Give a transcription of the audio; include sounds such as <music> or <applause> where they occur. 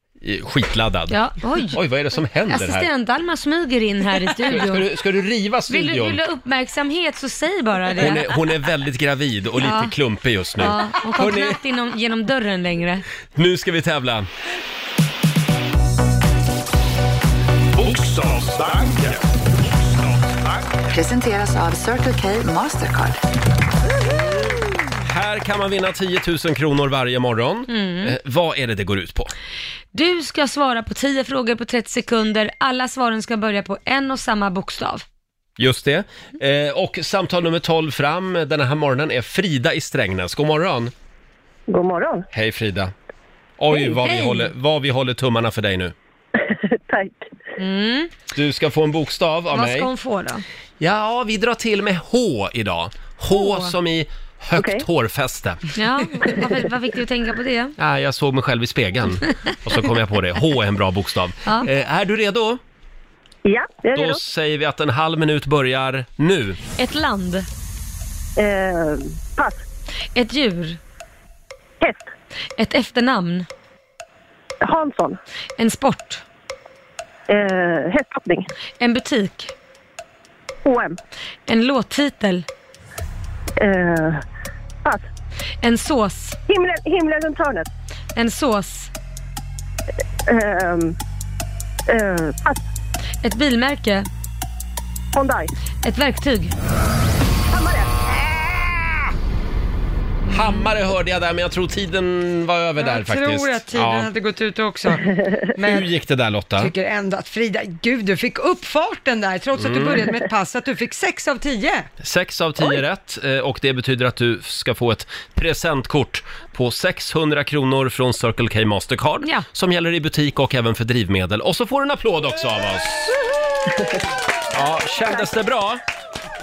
Eh, Skitladdad. Ja, oj. Oj, vad är det som händer här? Assistent-Alma smyger in här i <laughs> Ska studion. du, ska du riva Vill du, studion? vill du ha uppmärksamhet så säg bara Hon det. är, hon är väldigt gravid och lite Ja. klumpig just nu. Ja, hon kom Hörrni, knappt inom, genom dörren längre. nu ska vi tävla. Bokstavsbanken. Presenteras av Circle K Mastercard. Här kan man vinna 10 000 kronor varje morgon. Mm. Eh, vad är det det går ut på? Du ska svara på 10 frågor på 30 sekunder. Alla svaren ska börja på en och samma bokstav. Just det. Eh, och samtal nummer 12 fram den här morgonen är Frida i Strängnäs. God morgon! God morgon. Hej Frida! Oj, vad, vi hej. håller, vad vi håller tummarna för dig nu. Tack. Du ska få en bokstav av Vad mig. ska hon få då? Ja, vi drar till med H idag. H, som i högt Okej. hårfäste. Ja, varför, vad fick du att tänka på det? Ah, jag såg mig själv i <laughs> spegeln och så kom jag på det. H är en bra bokstav. Ja. Eh, är du redo? Ja, jag är Då redo. säger vi att en halv minut börjar nu. Ett land, Eh, pass. ett djur, Häst. ett efternamn, Hansson. en sport, Eh, hästhoppning. en butik, H&M. en låttitel, Eh, pass. en sås, Himlen, himlen runt hörnet. en sås, Eh, eh, pass. ett bilmärke, Hyundai. ett verktyg. Hammare. Hammare hörde jag där, men jag tror tiden var över där jag faktiskt. tror att tiden Ja. hade gått <laughs> ut också. Hur Men gick det där Lotta? jag tycker ändå att Frida, gud du fick upp farten där trots Mm. att du började med ett pass, att du fick 6 av 10. Sex av tio rätt eh, och det betyder att du ska få ett presentkort på 600 kronor från Circle K Mastercard Ja. som gäller i butik och även för drivmedel. Och så får du en applåd också av oss! Ja, kändes det bra?